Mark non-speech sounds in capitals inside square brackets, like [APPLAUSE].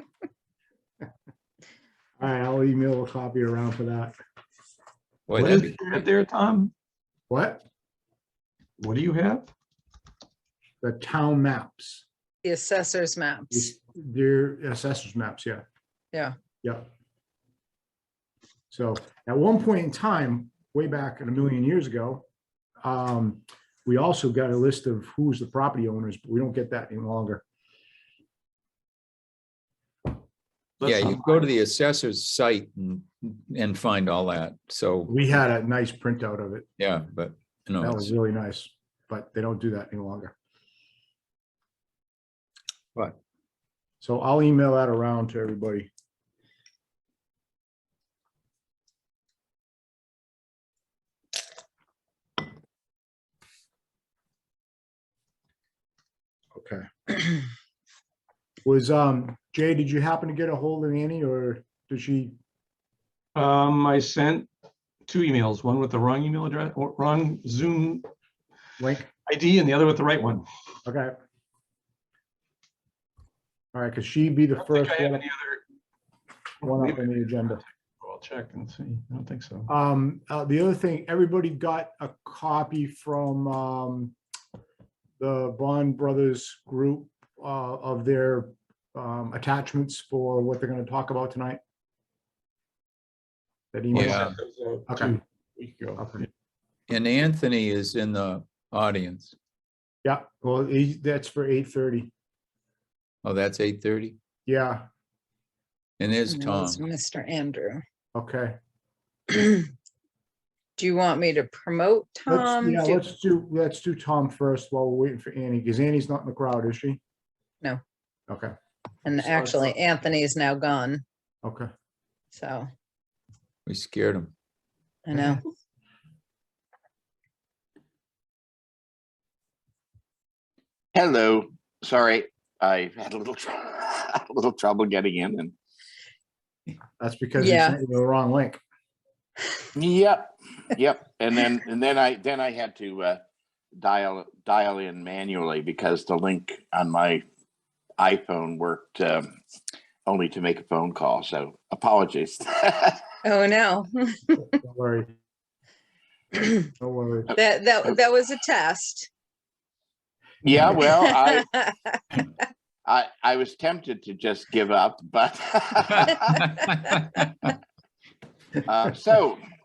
right, I'll email a copy around for that. Boy, What that'd is be- it right there, Tom? What? What do you have? The town maps, The assessor's maps. their assessors maps, yeah. Yeah. Yeah. So at one point in time, way back in a million years ago, um, we also got a list of who's the property owners, but we don't get that any longer. Yeah, That's you not go to mine. the assessor's site and, and find all that, so, We had a nice printout of it. yeah, but, you know, That was it's- really nice, but they don't do that any longer. Right. So I'll email that around to everybody. Okay. [CLEARS THROAT] Was, um, Jay, did you happen to get a hold of Annie or did she? Um, I sent two emails, one with the wrong email address, or wrong Zoom Link. ID and the other with the right one. Okay. All right, because she'd be I the don't think first I have one. any one other. up on the agenda. I'll check and see. I don't think so. Um, uh, the other thing, everybody got a copy from, um, the Bond Brothers group, uh, of their, um, attachments for what they're gonna talk about tonight? That email? Yeah. Okay. Week ago. Okay. and Anthony is in the audience. Yeah, well, he- that's for eight thirty. Oh, that's eight thirty, Yeah, and there's And that Tom. was Mr. Andrew. [CLEARS THROAT] okay. Do you want me to promote Let's, Tom? yeah, Um, Do you- let's do, let's do Tom first while we're waiting for Annie, because Annie's not in the crowd, is she? No. Okay, And sorry, actually Tom. Anthony is now gone. okay. So We scared him. I know. [LAUGHS] Hello, sorry, I had a little, tr- [LAUGHS] a little trouble getting in and. That's because you Yeah. sent you the wrong link. Yep, yep, and then, and then I, then I had to uh, dial, dial in manually because the link on my iPhone worked um, only to make a phone call, so apologies. [LAUGHS] Oh, no. [LAUGHS] Don't worry, That, don't worry. that, that was a test. Yeah, well, [LAUGHS] I, I, I was tempted to just give up, but [LAUGHS] [LAUGHS] uh, so,